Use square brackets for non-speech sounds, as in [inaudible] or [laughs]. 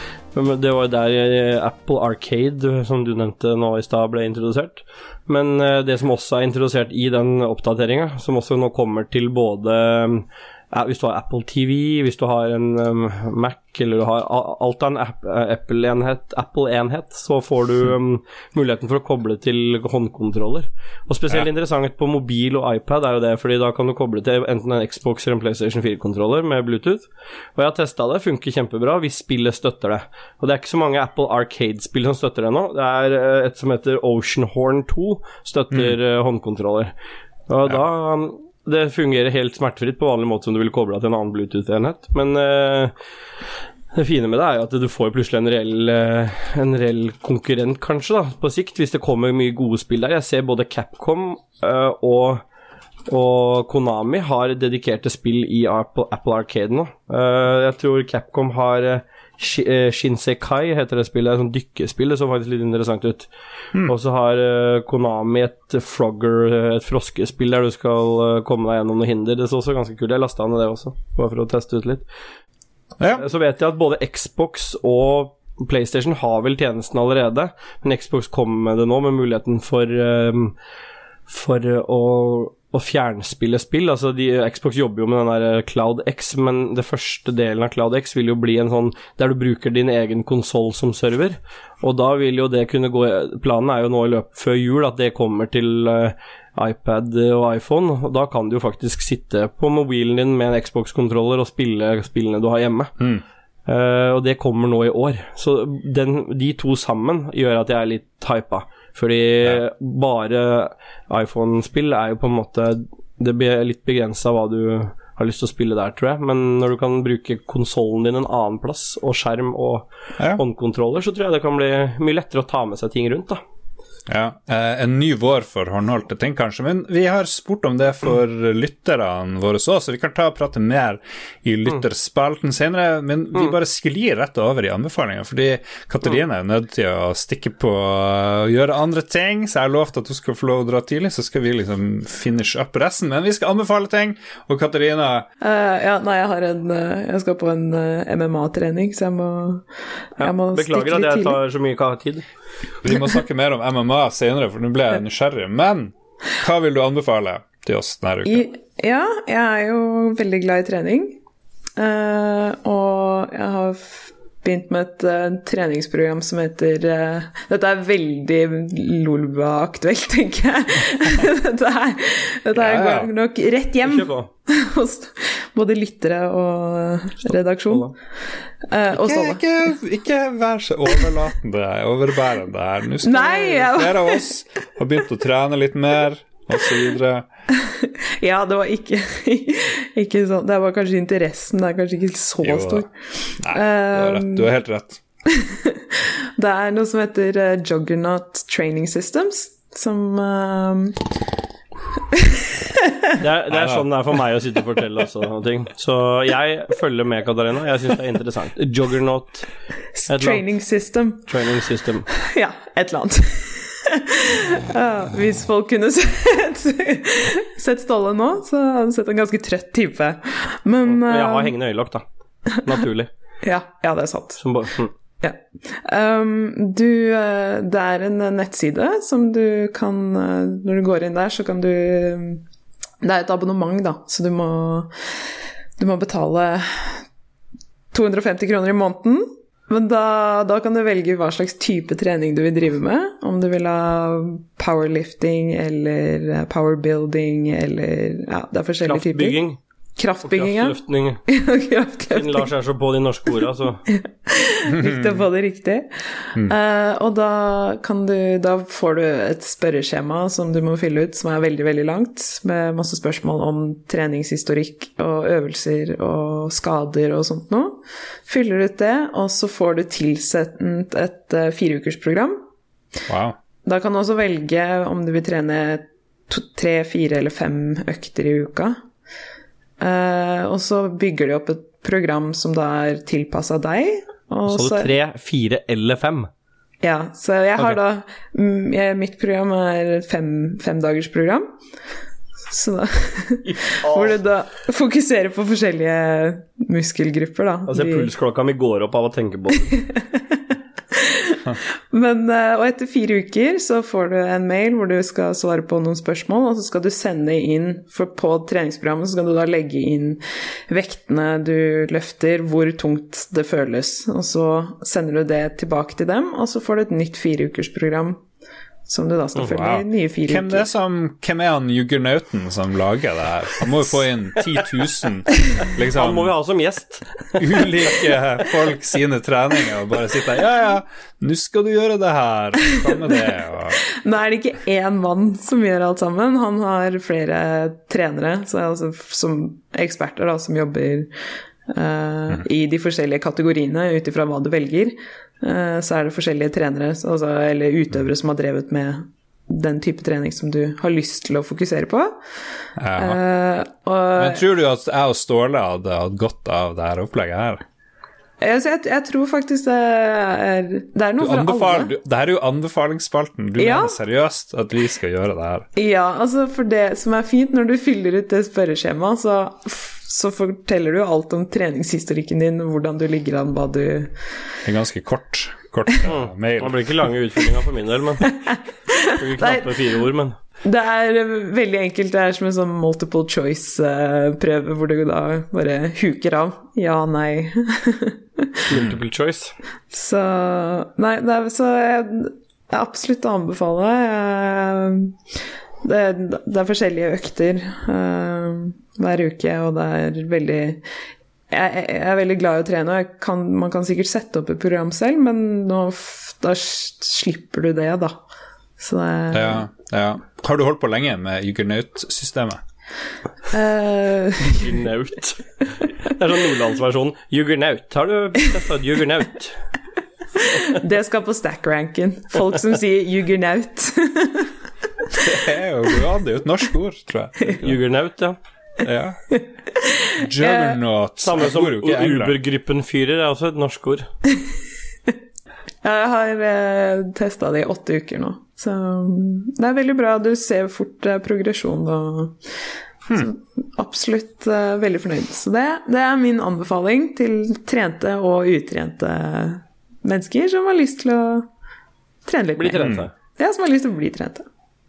Det var jo der Apple Arcade, som du nevnte nå i stad, ble introdusert. Men det som også er introdusert i den oppdateringa, som også nå kommer til både hvis du har Apple TV, hvis du har en um, Mac eller du har alt av en eh, Apple-enhet, Apple-enhet, så får du um, muligheten for å koble til håndkontroller. Og spesielt Ja. interessant på mobil og iPad er jo det, fordi da kan du koble til enten en Xbox eller en PlayStation 4-kontroller med Bluetooth. Og jeg har testa det, funker kjempebra hvis spillet støtter det. Og det er ikke så mange Apple Arcade-spill som støtter det nå. Det er eh, et som heter Oceanhorn 2, støtter mm. håndkontroller. Og da um, det fungerer helt smertefritt på vanlig måte som du ville kobla til en annen Bluetooth-enhet. Men uh, det fine med det er jo at du får plutselig en reell, eh, en reell konkurrent, kanskje, da, på sikt, hvis det kommer mye gode spill der. Jeg ser både Capcom eh, og og Konami har dedikerte spill i Apple, Apple Arcade nå. Jeg tror Capcom har eh, Shinsekai, heter det spillet. Det er sånn dykkespill. Det så faktisk litt interessant ut. Og så har eh, Konami et Frogger, eh, et froskespill der du skal komme deg gjennom noen hinder. Det så også ganske kult Jeg lasta ned det også, bare for å teste ut litt. Ja. Så vet jeg at både Xbox og PlayStation har vel tjenesten allerede, men Xbox kommer med det nå, med muligheten for um, for å, å fjernspille spill. Altså de, Xbox jobber jo med den der Cloud X, men det første delen av Cloud X vil jo bli en sånn der du bruker din egen konsoll som server. Og da vil jo det kunne gå Planen er jo nå i løpet før jul at det kommer til uh, iPad og iPhone. Og da kan du jo faktisk sitte på mobilen din med en Xbox-kontroller og spille spillene du har hjemme. Eh, og det kommer nå i år. Så den, de to sammen gjør at jeg er litt hypa. Fordi bare iPhone-spill er jo på en måte Det blir litt begrensa hva du har lyst til å spille der, tror jeg. Men når du kan bruke konsollen din en annen plass, og skjerm og Ja. håndkontroller, så tror jeg det kan bli mye lettere å ta med seg ting rundt, da. Ja, eh, En ny vår for håndholdte ting, kanskje. Men vi har spurt om det for lytterne våre òg, så vi kan ta og prate mer i lytterspalten senere. Men vi bare sklir rett over i anbefalinger, fordi Katarina er nødt til å stikke på og gjøre andre ting. Så jeg har lovt at hun skal få lov å dra tidlig, så skal vi liksom finish up resten. Men vi skal anbefale ting, og Katarina uh, ja, nei, jeg har en eh, Jeg skal på en MMA-trening, så jeg må, jeg må Beklager stikke at jeg tar så mye tid. Vi må snakke mer om MMA senere, for nå ble jeg nysgjerrig. Men hva vil du anbefale til oss denne uka? I, ja, jeg er jo veldig glad i trening. Uh, og jeg har begynt med et uh, treningsprogram som heter uh, Dette er veldig Lolba-aktuelt, [laughs] tenker jeg. [laughs] dette er, dette her Ja, ja. går nok rett hjem [laughs] hos både lyttere og redaksjon. Uh, og Ikke, ikke, ikke vær så overlatende, overbærende her. Nå skal Nei, jeg- flere av oss har begynt å trene litt mer, osv. [laughs] Ja, det var ikke, [laughs] ikke sånn Det var kanskje interessen, det er kanskje ikke så Jo stor. Nei, du har, du har helt rett. [laughs] Det er noe som heter eh, Juggernaut Training Systems, som eh, Det er, det er sånn det er for meg å sitte og fortelle også, noen ting. Så jeg følger med, Katarina. Jeg syns det er interessant. Juggernaut. Training System. Training System. Ja, et eller annet. Ja, hvis folk kunne [laughs] sett, sett Ståle nå, så hadde de sett en ganske trøtt type. Men jeg har eh, hengende øyelokk, da. Naturlig. [laughs] ja, ja, det er sant. Som bare, hm. Ja. Um, du, eh, det er en nettside som du kan eh, Når du går inn der, så kan du Det er et abonnement, da, så du må Du må betale 250 kroner i måneden. Men da, da kan du velge hva slags type trening du vil drive med. Om du vil ha powerlifting eller eh, powerbuilding eller Ja, det er forskjellige typer. Kraftbygging. Kraftbygging, [laughs] ja. Kraftløftning. Kraftløftning. Siden Lars er så på de norske orda, så Viktig å få det riktig. Eh, og da, kan du, da får du et spørreskjema som du må fylle ut, som er veldig veldig langt, med masse spørsmål om treningshistorikk og øvelser og skader og sånt noe. Fyller ut det, og så får du tilsendt et uh, fireukersprogram. Wow. Da kan du også velge om du vil trene to, tre, fire eller fem økter i uka. Eh, og så bygger de opp et program som da er tilpassa deg. Og så er det tre, fire eller fem. ja, så jeg har okay. da mm, jeg, Mitt program er et fem, femdagersprogram. Så da [laughs] Hvor du da fokuserer på forskjellige muskelgrupper, da. Altså, De- pulsklokka mi går opp av å tenke på det. [laughs] [laughs] Men, eh, og etter fire uker så får du en mail hvor du skal svare på noen spørsmål, og så skal du sende inn for På treningsprogrammet så skal du da legge inn vektene du løfter, hvor tungt det føles. Og så sender du det tilbake til dem, og så får du et nytt fireukersprogram som du da skal følge Wow. i nye fire Hvem, uker. er som, hvem er han juggernauten som lager det her? Han må jo få inn 10 000 [laughs] Han liksom, må vi ha som gjest. [laughs] ulike folk sine treninger og bare sitte der Ja, ja, nå skal du gjøre det her. Hva med det? Og, [laughs] Nå er det ikke én mann som gjør alt sammen, han har flere trenere så er altså, som eksperter da, som jobber eh, i de forskjellige kategoriene ut ifra hva du velger. Eh, så er det forskjellige trenere altså, eller utøvere som har drevet med den type trening som du har lyst til å fokusere på. Eh, og Men tror du at jeg og Ståle hadde hatt godt av det her opplegget her? jeg, jeg, jeg tror faktisk det er, det er noe for alle. du, det her er jo anbefalingsspalten. Du Ja. mener seriøst at vi skal gjøre det her? Ja, altså for det som er fint når du fyller ut det spørreskjemaet, så, så forteller du alt om treningshistorikken din, hvordan du ligger an, hva du Det er ganske kort, kort uh, mail. Det blir ikke lange utfyllinger for min del, men [laughs] knappe fire ord, men Det er eh, veldig enkelt. Det er som en sånn multiple choice-prøve, hvor du da bare huker av. Ja, nei. [laughs] multiple choice. Så Nei, det er, så jeg, jeg absolutt å anbefale. Jeg, det, det er forskjellige økter uh, hver uke, og det er veldig jeg, jeg er veldig glad i å trene, og jeg kan, man kan sikkert sette opp et program selv, men nå, da slipper du det, da. Så det Ja, ja. Har du holdt på lenge med Juggernaut-systemet? eh, [laughs] Juggernaut. Det er sånn nordlandsversjonen. Juggernaut. Har du testa ut Juggernaut? Det skal på stack-ranken. Folk som sier juggernaut. Det er jo bra. det er jo et norsk ord, tror jeg. Juggernaut, ja. Ja. Juggernaut. Samme som Ubergruppenfyrer er også et norsk ord. Jeg har eh, testa det i åtte uker nå, så det er veldig bra. Du ser fort eh, progresjon og hmm. Absolutt eh, veldig fornøyd. Så det, det er min anbefaling til trente og utrente mennesker som har lyst til å trene litt Bli mer. trente. Ja, som har lyst til å bli trente.